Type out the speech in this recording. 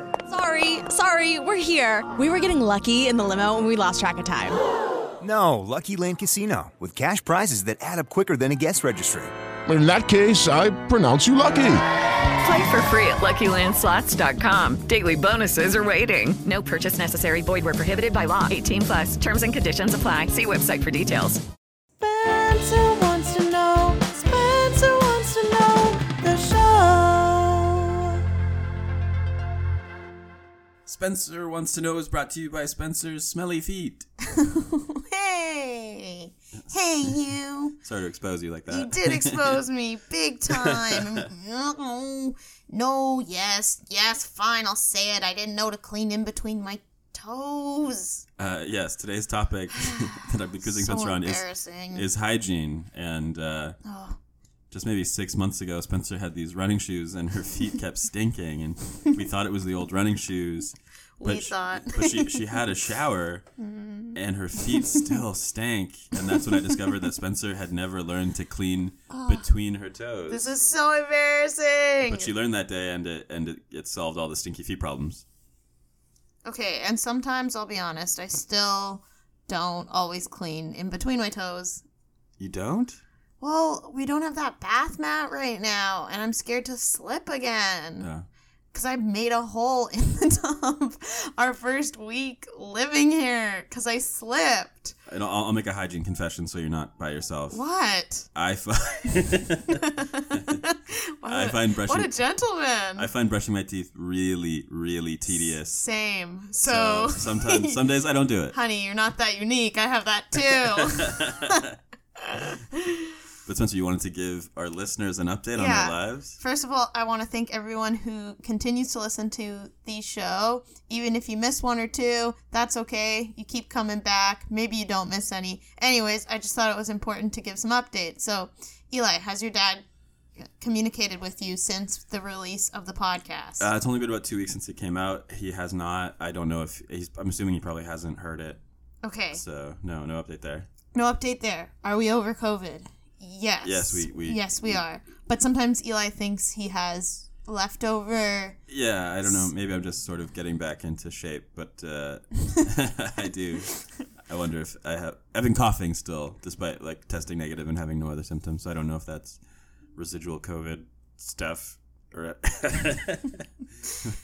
Sorry, sorry, we're here. We were getting lucky in the limo and we lost track of time. No, Lucky Land Casino, with cash prizes that add up quicker than a guest registry. In that case, I pronounce you lucky. Play for free at LuckyLandSlots.com. Daily bonuses are waiting. No purchase necessary. Void where prohibited by law. 18 plus. Terms and conditions apply. See website for details. Spencer wants to know. Spencer wants to know the show. Spencer Wants to Know is brought to you by Spencer's Smelly Feet. Hey, hey, you. Sorry to expose you like that. You did expose me big time. No, no, yes, yes, fine, I'll say it. I didn't know to clean in between my toes. Uh, yes, today's topic that I've been quizzing So Spencer on is, embarrassing. Oh. is hygiene. And uh, just maybe six months ago, Spencer had these running shoes and her feet kept stinking. And we thought it was the old running shoes. We sh- thought. Mm-hmm. but she, she had a shower and her feet still stank. And that's when I discovered that Spencer had never learned to clean between her toes. Oh. This is so embarrassing. but she learned that day and it, and it, it solved all the stinky feet problems. Okay, and sometimes I'll be honest, I still don't always clean in between my toes. You don't? Well, we don't have that bath mat right now, and I'm scared to slip again Yeah. because I made a hole in the tub our first week living here because I slipped. And I'll, I'll make a hygiene confession so you're not by yourself. What? I find What I a- find brushing- What a gentleman. I find brushing my teeth really, really tedious. Same. So, sometimes, some days I don't do it. honey, you're not that unique. I have that too. But Spencer, you wanted to give our listeners an update on Yeah. their lives. First of all, I want to thank everyone who continues to listen to the show. Even if you miss one or two, that's okay. You keep coming back. Maybe you don't miss any. Anyways, I just thought it was important to give some updates. So, Eli, has your dad communicated with you since the release of the podcast? Uh, it's only been about two weeks since it came out. He has not. I don't know if he's. I'm assuming he probably hasn't heard it. okay. So no, no update there. No update there. Are we over COVID? Yes. Yes, we- we- Yes, we are. But sometimes Eli thinks he has leftover Yeah, I don't know. Maybe I'm just sort of getting back into shape, but uh, I do. I wonder if I have. I've been coughing still, despite like testing negative and having no other symptoms. So I don't know if that's residual COVID stuff or.